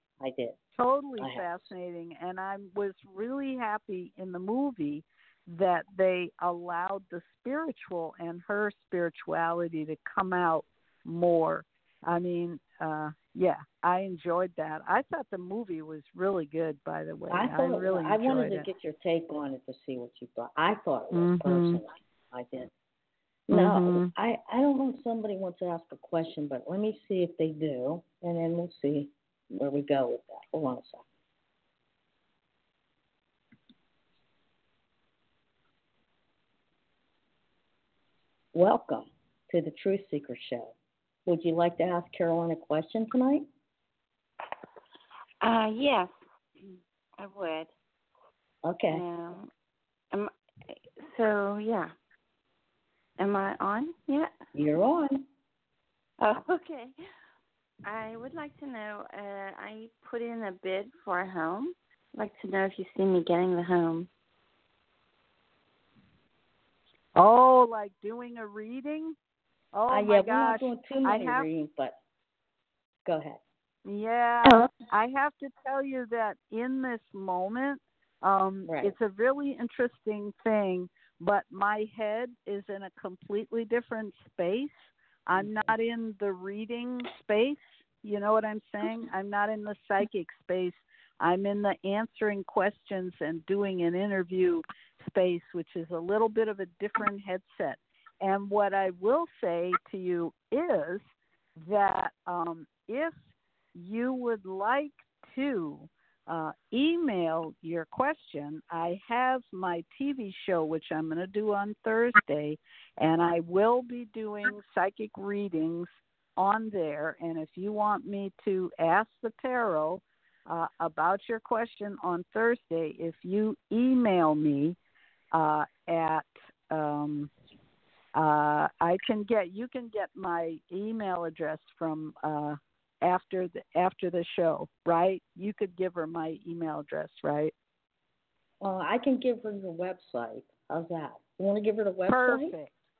I did. totally I have. fascinating and i was really happy in the movie that they allowed the spiritual and her spirituality to come out more i mean uh yeah i enjoyed that i thought the movie was really good by the way I thought really I wanted to it. get your take on it to see what you thought. I thought it was Mhm. personally. I did. Now, Mhm. I I don't know if somebody wants to ask a question, but let me see if they do, and then we'll see where we go with that. Hold on a second. Welcome to the Truth Seeker Show. Would you like to ask Carolyn a question tonight? Uh, yes, I would. Okay. Um, am, so yeah, am I on yet? You're on. Oh, okay. I would like to know. Uh, I put in a bid for a home. I'd like to know if you see me getting the home. oh like doing a reading oh uh, my yeah, we're gosh not doing too I many have- readings, but go ahead. Yeah, Oh. I have to tell you that in this moment, um, Right. it's a really interesting thing, but my head is in a completely different space. I'm not in the reading space. You know what I'm saying? I'm not in the psychic space. I'm in the answering questions and doing an interview space, which is a little bit of a different headset. And what I will say to you is that um, if you would like to uh, email your question, I have my TV show, which I'm going to do on Thursday, and I will be doing psychic readings on there. And if you want me to ask the tarot uh, about your question on Thursday, if you email me uh, at um, uh, I can get you can get my email address from uh, after the after the show, right? You could give her my email address, right? Uh, I can give her your website. How's that? You want to give her the website? Perfect.